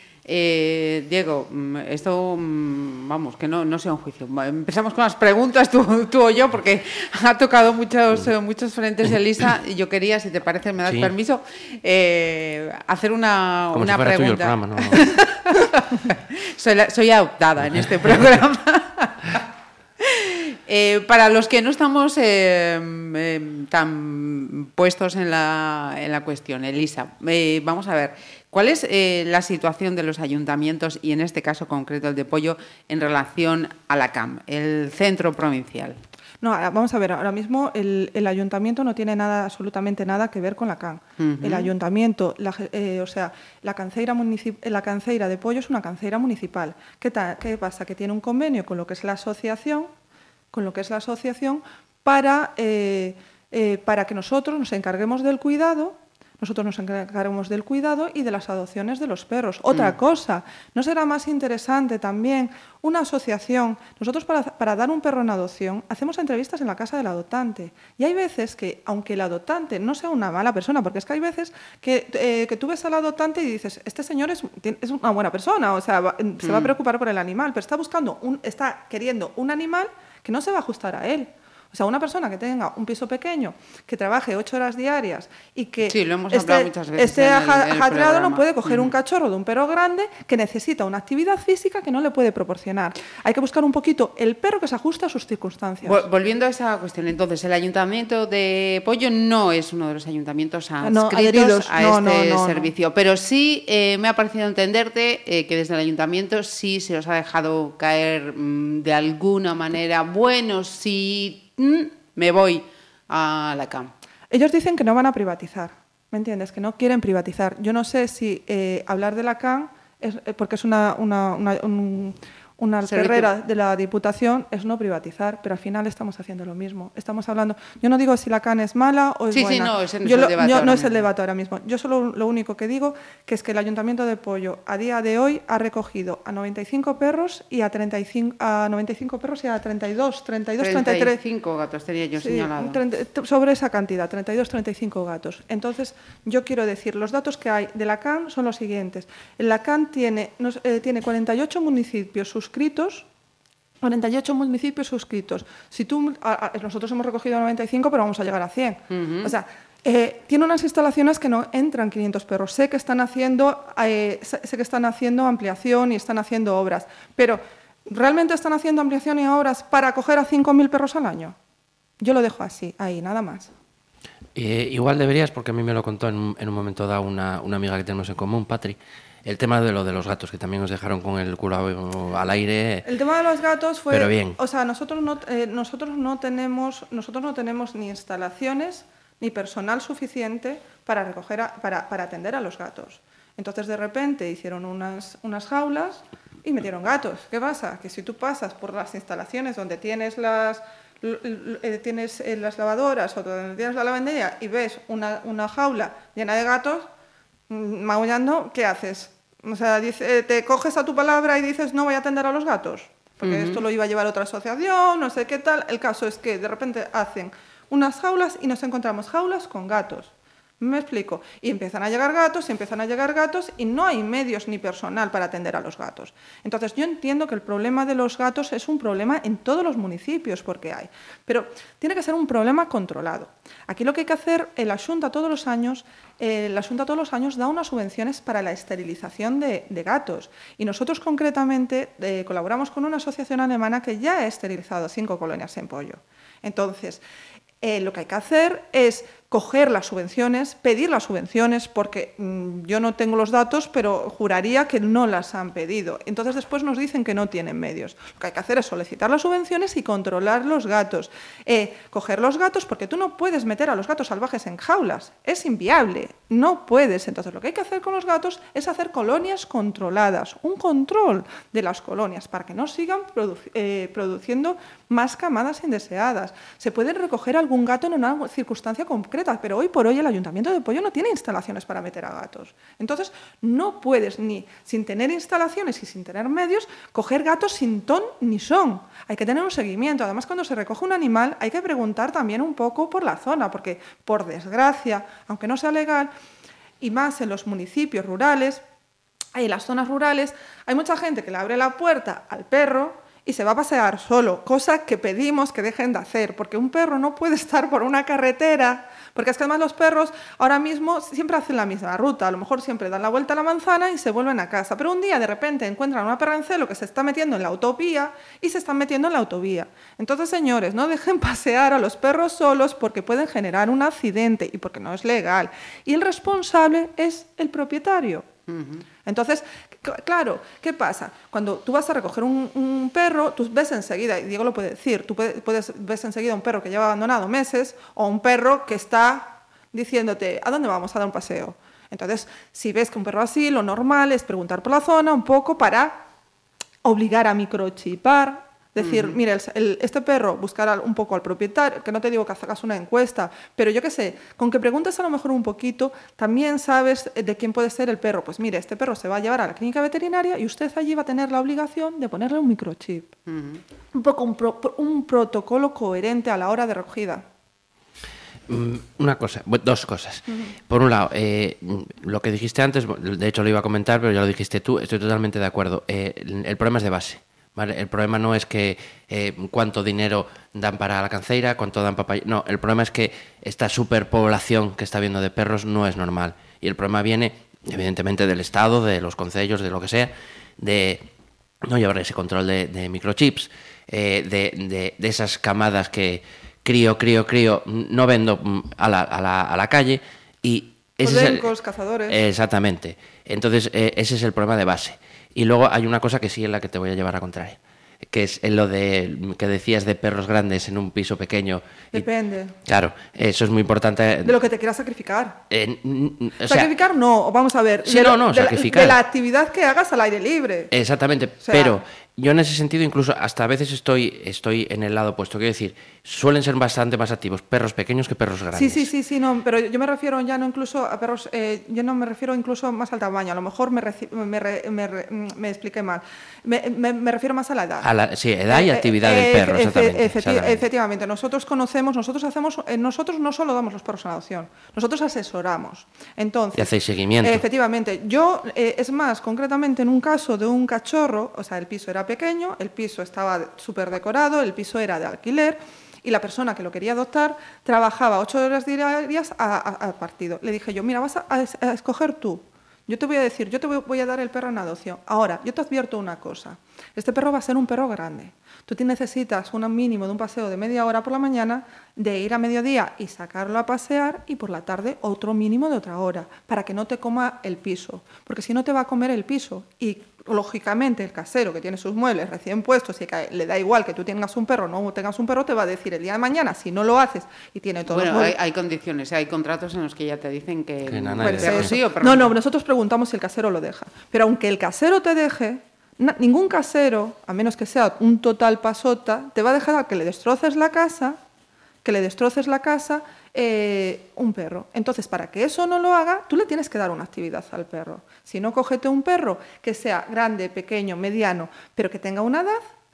Eh, Diego, mm, esto, mm, vamos, que no, no sea un juicio. Empezamos con las preguntas, tú, tú o yo, porque ha tocado muchos, eh, muchos frentes Elisa, y yo quería, si te parece, me das sí. permiso, eh, hacer una, Como una si pregunta. Tuyo el programa, ¿no? soy, la, soy adoptada en este programa. Eh, para los que no estamos eh, eh, tan puestos en la, en la cuestión, Elisa, eh, vamos a ver, ¿cuál es eh, la situación de los ayuntamientos y en este caso concreto el de Pollo en relación a la CAM, el centro provincial? No, vamos a ver, ahora mismo el, el, ayuntamiento no tiene nada, absolutamente nada que ver con la CAN. Uh -huh. El ayuntamiento, la, eh, o sea, la canceira, la canceira de Pollo es una canceira municipal. ¿Qué, ¿Qué pasa? Que tiene un convenio con lo que es la asociación, con lo que es la asociación para, eh, eh, para que nosotros nos encarguemos del cuidado nosotros nos encargamos del cuidado y de las adopciones de los perros. Otra cosa, ¿no será más interesante también una asociación? Nosotros para, para dar un perro en adopción hacemos entrevistas en la casa del adoptante y hay veces que, aunque el adoptante no sea una mala persona, porque es que hay veces que, eh, que tú ves al adoptante y dices, este señor es, es una buena persona, o sea, va- se va a preocupar por el animal, pero está buscando, un, está queriendo un animal que no se va a ajustar a él. O sea, una persona que tenga un piso pequeño, que trabaje ocho horas diarias y que Sí, lo hemos esté, muchas veces esté no puede coger un Ujú. cachorro de un perro grande que necesita una actividad física que no le puede proporcionar. Hay que buscar un poquito el perro que se ajuste a sus circunstancias. Vol- Volviendo a esa cuestión, entonces, el ayuntamiento de Pollo no es uno de los ayuntamientos no, adscritos a No, este no, servicio, pero sí eh, me ha parecido entenderte eh, que desde el ayuntamiento sí se os ha dejado caer mm, de alguna manera, bueno, sí, mm, me voy a la CAM. Ellos dicen que no van a privatizar, ¿me entiendes? Que no quieren privatizar. Yo no sé si eh, hablar de la CAN, es, eh, porque es una, una, una, un- una Servicio. carrera de la Diputación, es no privatizar, pero al final estamos haciendo lo mismo. Estamos hablando, yo no digo si la CAN es mala o es Sí, sí, buena. no, ese no es el debate yo- no es el mismo. debate ahora mismo. Yo solo lo único que digo que es que el Ayuntamiento de Pollo a día de hoy ha recogido a 95 perros y a 35 a 95 perros y a 32, 32, 33 35 gatos tenía yo Sí, señalado. sobre esa cantidad, 32, 35 gatos. Entonces, yo quiero decir, los datos que hay de la CAN son los siguientes. La CAN tiene, nos- eh, tiene 48 municipios suscritos. 48 municipios suscritos. Si tú, a- a- nosotros hemos recogido 95, pero vamos a llegar a 100. O sea, eh, tiene unas instalaciones que no entran 500 perros. Sé que están haciendo, eh, sé que están haciendo ampliación y están haciendo obras, pero ¿realmente están haciendo ampliación y obras para acoger a 5.000 perros al año? Yo lo dejo así, ahí, nada más. Eh, igual deberías, porque a mí me lo contó en, un- en un momento dado una, una amiga que tenemos en común, Patri, el tema de lo de los gatos, que también nos dejaron con el culo al aire. El tema de los gatos fue, Pero bien. o sea, nosotros no, eh, nosotros no tenemos, nosotros no tenemos ni instalaciones ni personal suficiente para recoger, a- para, para atender a los gatos. Entonces de repente hicieron unas, unas jaulas y metieron gatos. ¿Qué pasa? Que si tú pasas por las instalaciones donde tienes las eh, tienes eh, las lavadoras o donde tienes la lavandería y ves una, una jaula llena de gatos maullando, ¿qué haces? O sea, dice- eh, te coges a tu palabra y dices, no voy a atender a los gatos, porque esto lo iba a llevar otra asociación, no sé qué tal. El caso es que de repente hacen unas jaulas y nos encontramos jaulas con gatos. Me explico. Y empiezan a llegar gatos, y empiezan a llegar gatos, y no hay medios ni personal para atender a los gatos. Entonces, yo entiendo que el problema de los gatos es un problema en todos los municipios, porque hay. Pero tiene que ser un problema controlado. Aquí lo que hay que hacer, el Asunta todos los años, Asunta todos los años da unas subvenciones para la esterilización de, de gatos. Y nosotros concretamente eh, colaboramos con una asociación alemana que ya ha esterilizado cinco colonias en pollo. Entonces, eh, lo que hay que hacer es coger las subvenciones, pedir las subvenciones, porque mm, yo no tengo los datos, pero juraría que no las han pedido. Entonces después nos dicen que no tienen medios. Lo que hay que hacer es solicitar las subvenciones y controlar los gatos. Eh, coger los gatos, porque tú no puedes meter a los gatos salvajes en jaulas. Es inviable. No puedes. Entonces lo que hay que hacer con los gatos es hacer colonias controladas, un control de las colonias para que no sigan eh, produciendo más camadas indeseadas. Se puede recoger algún gato en una circunstancia concreta, pero hoy por hoy el Ayuntamiento de Pollo no tiene instalaciones para meter a gatos. Entonces, no puedes ni sin tener instalaciones y sin tener medios coger gatos sin ton ni son. Hay que tener un seguimiento. Además, cuando se recoge un animal, hay que preguntar también un poco por la zona, porque por desgracia, aunque no sea legal, y más en los municipios rurales, en las zonas rurales, hay mucha gente que le abre la puerta al perro y se va a pasear solo, cosa que pedimos que dejen de hacer, porque un perro no puede estar por una carretera, porque es que además los perros ahora mismo siempre hacen la misma ruta, a lo mejor siempre dan la vuelta a la manzana y se vuelven a casa, pero un día de repente encuentran una perra en celo que se está metiendo en la autovía y se están metiendo en la autovía. Entonces, señores, no dejen pasear a los perros solos porque pueden generar un accidente y porque no es legal. Y el responsable es el propietario. Entonces, claro, ¿qué pasa? Cuando tú vas a recoger un, perro, tú ves enseguida, y Diego lo puede decir, tú puedes, puedes- ves enseguida un perro que lleva abandonado meses o un perro que está diciéndote, ¿a dónde vamos a dar un paseo? Entonces, si ves que un perro así, lo normal es preguntar por la zona un poco para obligar a microchipar Decir, mire, el- el- este perro, buscar al- un poco al propietario, que no te digo que hagas una encuesta, pero yo qué sé, con que preguntes a lo mejor un poquito, también sabes de quién puede ser el perro. Pues mire, este perro se va a llevar a la clínica veterinaria y usted allí va a tener la obligación de ponerle un microchip. Un poco un, pro- un protocolo coherente a la hora de recogida. Mm, Una cosa, dos cosas. Por un lado, eh, lo que dijiste antes, de hecho lo iba a comentar, pero ya lo dijiste tú, estoy totalmente de acuerdo. Eh, el, el problema es de base. ¿Vale? El problema no es que eh, cuánto dinero dan para la canceira, cuánto dan para... No, el problema es que esta superpoblación que está habiendo de perros no es normal. Y el problema viene, evidentemente, del Estado, de los concellos, de lo que sea, de no llevar ese control de, de microchips, eh, de, de- de esas camadas que crío, crío, crío, no vendo mm, a la, a la, a la calle y ese es el- Podencos, cazadores. Exactamente. Entonces, eh, ese es el problema de base. Y luego hay una cosa que sí en la que te voy a llevar a contraria, que es en lo de que decías de perros grandes en un piso pequeño. Y- Depende. claro, eso es muy importante. De lo que te quieras sacrificar. Eh, o sea, sacrificar no, vamos a ver. Sí, de, no, no, de la- sacrificar. de la actividad que hagas al aire libre. Exactamente, sea- pero yo en ese sentido incluso hasta a veces estoy, estoy en el lado opuesto. Quiero decir, suelen ser bastante más activos perros pequeños que perros grandes. Sí, sí, sí, sí, no, pero yo me refiero ya no incluso a perros, eh, yo no me refiero incluso más al tamaño, a lo mejor me, reci- me, me me expliqué mal. Me, refiero más a la edad. A la- sí, edad y Eh, actividad eh, del perro, exactamente, efecti- exactamente. Efectivamente, nosotros conocemos, nosotros hacemos, eh, nosotros no solo damos los perros en adopción, nosotros asesoramos. Entonces, Y hacéis seguimiento. efectivamente, yo, es más, concretamente en un caso de un cachorro, o sea, el piso era pequeño, el piso estaba súper decorado, el piso era de alquiler. Y la persona que lo quería adoptar trabajaba ocho horas diarias a, a- a partido. Le dije yo, mira, vas a, a es- a escoger tú. Yo te voy a decir, yo te voy, a dar el perro en adopción. Ahora, yo te advierto una cosa. Este perro va a ser un perro grande. Tú necesitas un mínimo de un paseo de media hora por la mañana, de ir a mediodía y sacarlo a pasear y por la tarde otro mínimo de otra hora, para que no te coma el piso. Porque si no te va a comer el piso y lógicamente el casero que tiene sus muebles recién puestos y que le da igual que tú tengas un perro o no tengas un perro, te va a decir el día de mañana, si no lo haces y tiene todos Bueno, los hay, hay condiciones, hay contratos en los que ya te dicen que, Que perro deja. sí o perro no, no, nosotros preguntamos si el casero lo deja. Pero aunque el casero te deje, na- ningún casero, a menos que sea un total pasota, te va a dejar a que le destroces la casa, que le destroces la casa, eh, un perro. Entonces, para que eso no lo haga, tú le tienes que dar una actividad al perro. Si no, cógete un perro que sea grande, pequeño, mediano, pero que tenga una edad,